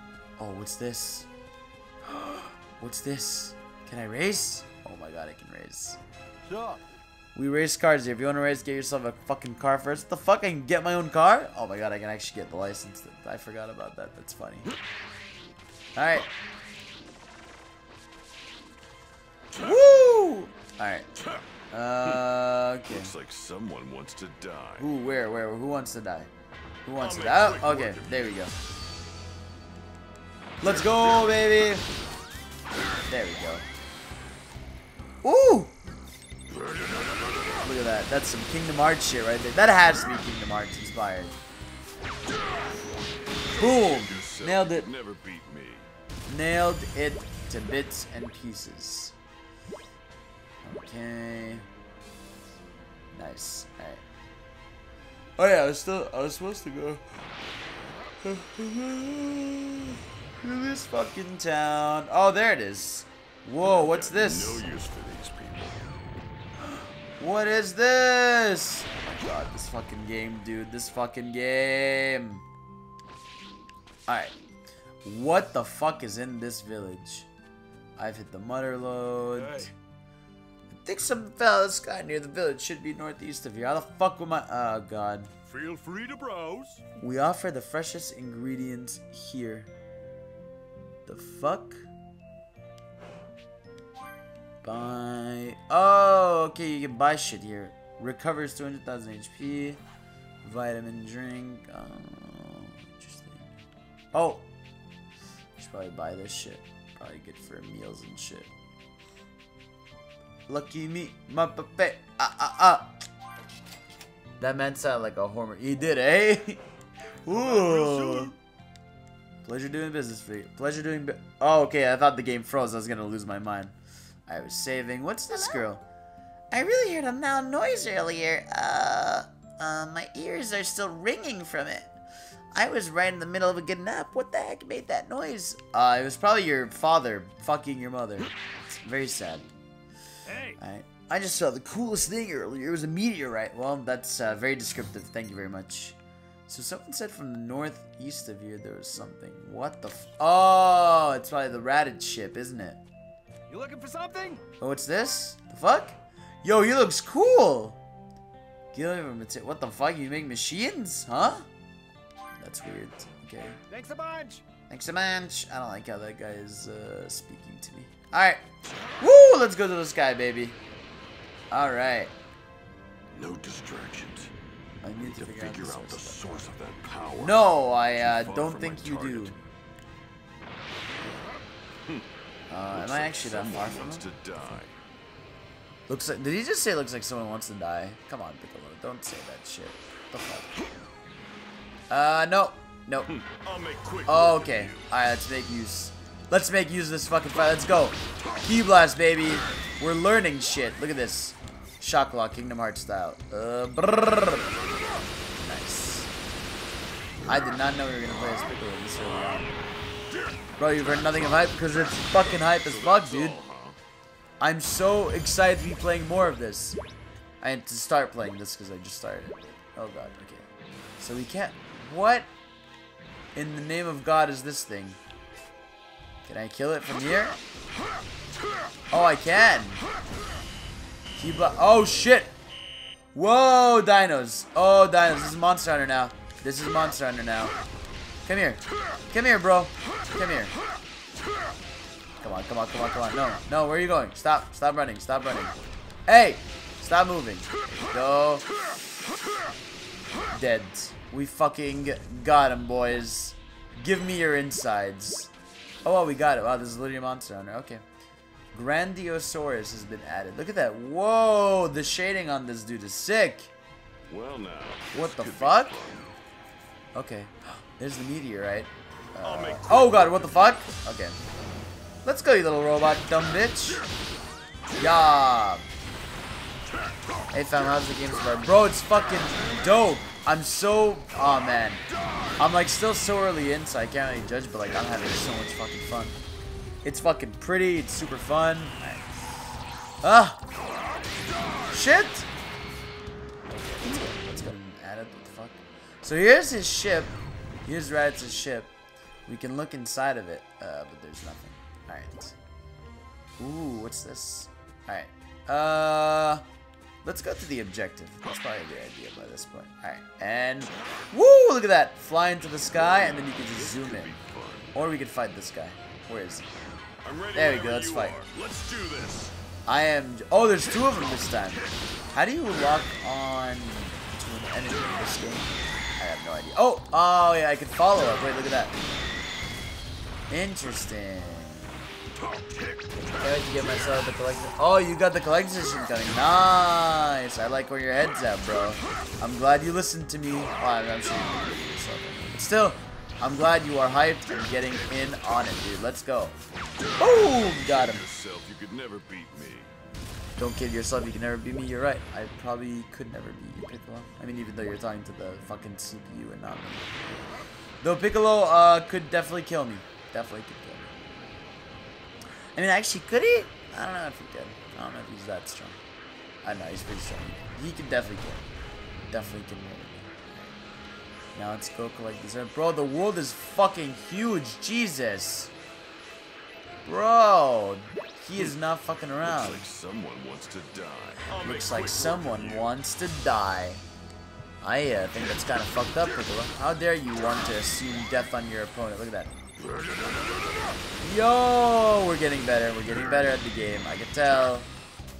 Oh, what's this? what's this? Can I race? Oh my god, I can race. Sure. We race cars here. If you want to race, get yourself a fucking car first. What the fuck? I can get my own car? Oh my god, I can actually get the license. I forgot about that. That's funny. Alright. Woo! Alright. Uh, okay. Looks like someone wants to die. Who, where, where? Who wants to die? Who wants I'll to die? Oh, okay, there we go. Let's go, baby! There we go. Ooh! Look at that. That's some Kingdom Hearts shit right there. That has to be Kingdom Hearts inspired. Boom! Nailed it. Never beat me. Nailed it to bits and pieces. Okay. Nice. Alright. Oh yeah, I was still I was supposed to go to this fucking town. Oh there it is. Whoa, what's this? No use for these people. What is this? Oh my god, this fucking game, dude. This fucking game. Alright. What the fuck is in this village? I've hit the mutter load. Hey. I think some fella sky near the village should be northeast of here. How the fuck would my... Oh god. Feel free to browse. We offer the freshest ingredients here. The fuck? Buy. Oh, okay, you can buy shit here. Recovers 200,000 HP. Vitamin drink. Oh, interesting. Oh! Should probably buy this shit. Probably good for meals and shit. Lucky me, my puppet. Ah, ah, ah. That man sounded like a homer. He did, eh? Ooh. Pleasure doing business for you. Pleasure doing Oh, okay. I thought the game froze. I was gonna lose my mind. I was saving. What's this girl? I really heard a loud noise earlier. Uh, uh, my ears are still ringing from it. I was right in the middle of a good nap. What the heck made that noise? Uh, it was probably your father fucking your mother. It's very sad. Hey, I, I just saw the coolest thing earlier. It was a meteorite. Well, that's uh, very descriptive. Thank you very much. So someone said from the northeast of here there was something. What the f- Oh, it's probably the ratted ship, isn't it? You looking for something? Oh, what's this? The fuck? Yo, he looks cool! Give him a What the fuck? You make machines? Huh? That's weird. Okay. Thanks a bunch. Thanks a bunch. I don't like how that guy is uh, speaking to me. Alright. Woo! Let's go to the sky, baby. Alright. No distractions. I need to To figure, figure out out the the source. source of that power. No, I uh, don't think you do. target. Uh, am Looks I like actually that far from him? to die. Looks like. Did he just say looks like someone wants to die? Come on, Piccolo, don't say that shit. The fuck? Uh, no, no. I'll make quick. Oh, okay. All right, let's make use. Let's make use of this fucking fight. Let's go. Ki blast, baby. We're learning shit. Look at this. Shotlock, Kingdom Hearts style. Uh. Nice. I did not know we were gonna play as Piccolo this early on. Bro, you've heard nothing of hype because it's fucking hype as fuck, dude. I'm so excited to be playing more of this. I had to start playing this because I just started. Oh god, okay. So we can't. What in the name of God is this thing? Can I kill it from here? Oh, I can. Keep up. Oh shit. Whoa, dinos. Oh, dinos. This is Monster Hunter now. This is Monster Hunter now. Come here. Come here, bro. Come here. Come on, come on, come on, come on. No, no, where are you going? Stop, stop running, stop running. Hey, stop moving. Go. Dead. We fucking got him, boys. Give me your insides. Oh, well, we got it. Wow, there's literally a monster on there. Okay. Grandiosaurus has been added. Look at that. Whoa, the shading on this dude is sick. Well now. What the fuck? Okay. There's the meteorite. Make Oh god, what the fuck? Okay. Let's go, you little robot, dumb bitch. Yeah. Hey fam, how's the game so far? Bro, it's fucking dope. I'm so, oh man. I'm like still so early in, so I can't really judge, but like I'm having so much fucking fun. It's fucking pretty, it's super fun. Ah! Shit! Let's go, let's go. Add it, what the fuck? So here's his ship. Here's Raditz's ship. We can look inside of it, uh, but there's nothing. Alright. Ooh, what's this? Alright. Uh, let's go to the objective. That's probably a good idea by this point. Alright, and woo! Look at that! Fly into the sky, and then you can just zoom in. Or we could fight this guy. Where is he? I'm ready There we go, let's fight. Let's do this. I am. Oh, there's two of them this time. How do you lock on to an enemy in this game? I have no idea. Oh, oh yeah, I can follow up. Wait, look at that. Interesting. Can't wait to get myself the collector. Oh, you got the collector's edition coming. Nice. I like where your head's at, bro. I'm glad you listened to me. Oh, I'm, sure still, I'm glad you are hyped and getting in on it, dude. Let's go. Boom! Got him. You could never beat me. Don't kid yourself, you can never beat me. You're right. I probably could never beat you, Piccolo. I mean, even though you're talking to the fucking CPU and not me. Though Piccolo uh, could definitely kill me. Definitely could kill me. I mean, actually, could he? I don't know if he could. I don't know if he's that strong. I know, he's pretty strong. He could definitely kill me. Definitely can murder me. Now let's go collect this. Bro, the world is fucking huge. Jesus. Bro, he is not fucking around. Looks like someone wants to die. I'll Looks like someone wants to die. I uh, think that's kind of fucked up, Piccolo. How dare you want to assume death on your opponent? Look at that. Yo, we're getting better. We're getting better at the game. I can tell.